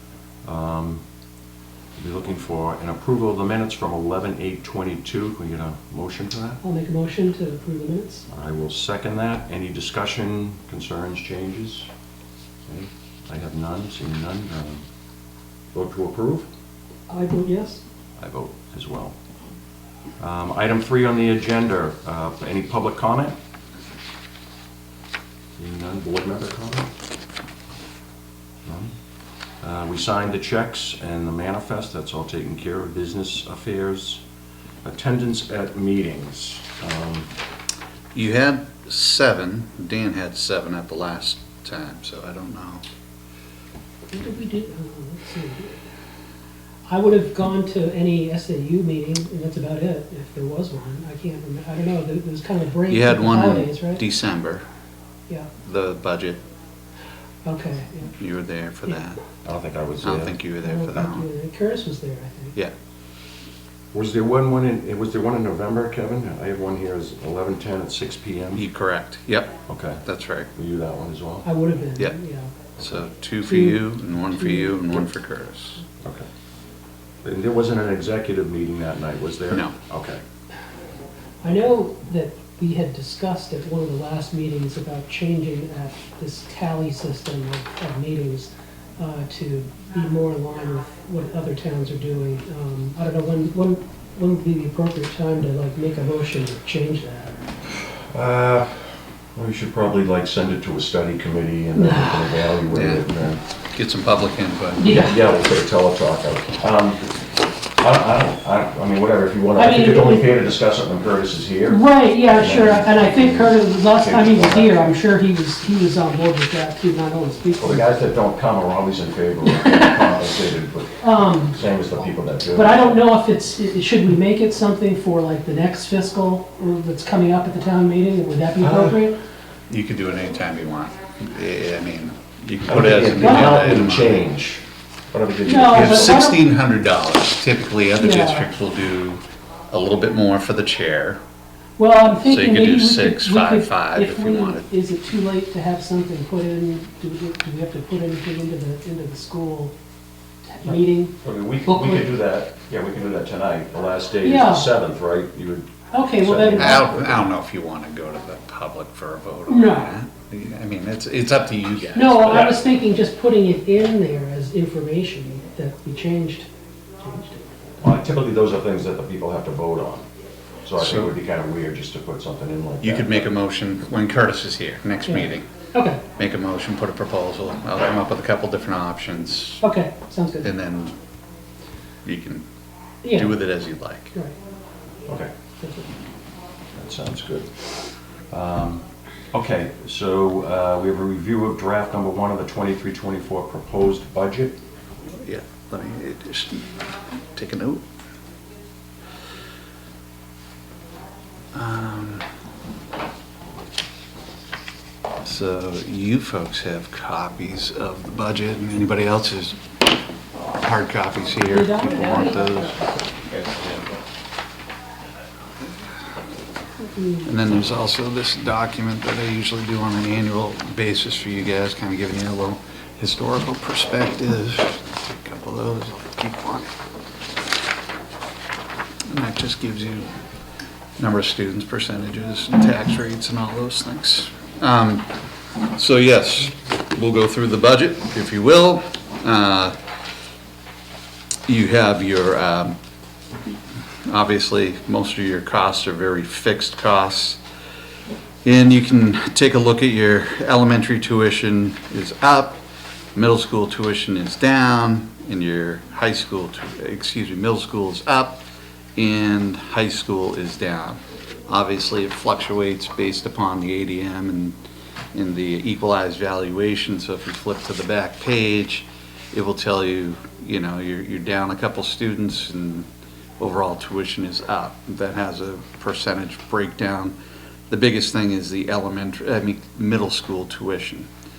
Um, We'll Be looking for an approval of the minutes from 11/8/22. Can we get a motion for that? I'll make a motion to approve the minutes. I will second that. Any discussion, concerns, changes? Okay, I have none, seeing none. um, Vote to approve? I vote yes. I vote as well. Um, Item three on the agenda, uh, any public comment? Seeing none, board member comment? None? Uh, We signed the checks and the manifest, that's all taken care of, business affairs, attendance at meetings. Um, You had seven, Dan had seven at the last time, so I don't know. What did we do? Uh, let's see. I would have gone to any SAU meeting, and that's about it, if there was one. I can't remember, I don't know, there there was kind of a break. You had with the one Holidays, in right? December, Yeah, the budget, okay, yeah. you were there for that. I don't think I was I don't there. think you were there for that one. Curtis was there, I think. Yeah, Was there one, one in, was there one in November, Kevin? I have one here, is 11:10 at six PM? you correct. Yep, Okay, that's right. were you that one as well? I would have been, Yeah. yeah. So two for you and one for you and one for Curtis. Okay. And there wasn't an executive meeting that night, was there? No. Okay. I know that we had discussed at one of the last meetings about changing that, this tally system of, of meetings uh, to be more in line with what other towns are doing. Um, I don't know, when, when, when would be the appropriate time to like make a motion to change that? Uh, we should probably like send it to a study committee and then we can evaluate it and then. Get some public input. Yeah, Yeah, we'll take a teletalk. out. Um, I, I don't, I, I mean, whatever, if you want, I I think mean, it's only we- fair to discuss it when Curtis is here. right, yeah, sure, and I think Curtis, last time he was here, I'm sure he was, he was on board with that too, not only speaking. Well, the guys that don't come are always in favor of being compensated, but same as the people that do. Um, But I don't know if it's, i- should we make it something for like the next fiscal or that's coming up at the town meeting? Would that be appropriate? You can do it anytime you want. Yeah, I mean, you can I don't put it think as it can an agenda help item. them You change. But I think it- No, have but- sixteen hundred dollars. Typically, other Yeah. districts will do a little bit more for the chair. Well, I'm you thinking could maybe do we could. six, we five, could- five if you we- wanted. Is it too late to have something put in? Do we, do we have to put anything into the, into the school meeting? I mean, we, we Booklet. could do that, yeah, we can do that tonight. The last day is Yeah. the seventh, right? You would Okay, well then, I don't, I don't know if you want to go to the public for a vote on No. that. I mean, it's, it's up to you guys. no, I but- was thinking just putting it in there as information that we changed. changed it. Well, uh, Typically, those are things that the people have to vote on. So I think it So- would be kind of weird just to put something in like that. You could make a motion when Curtis is here, next Yeah. meeting. Okay, Make a motion, put a proposal. I'll come up with a couple different options okay, sounds good. and then you can Yeah, do with it as you like. right, Okay, thank you. that sounds good. Um, Okay, so uh, we have a review of draft number one of the 23-24 proposed budget. Yeah, let me just take a note. Um, So you folks have copies of the budget and anybody else has hard copies here. We if don't People have want any. those. And then there's also this document that I usually do on an annual basis for you guys, kind of giving you a little historical perspective. Take a couple of those, I'll keep one. And that just gives you number of students, percentages, tax rates, and all those things. Um, So yes, we'll go through the budget, if you will. Uh, You have your um, Obviously, most of your costs are very fixed costs. And you can take a look at your elementary tuition is up, middle school tuition is down, and your high school, tu- excuse me, middle school is up, and high school is down. Obviously, it fluctuates based upon the ADM and, and the equalized valuation, so if you flip to the back page, it will tell you, you know, you're, you're down a couple students and overall tuition is up. That has a percentage breakdown. The biggest thing is the elementary, I mean, middle school tuition.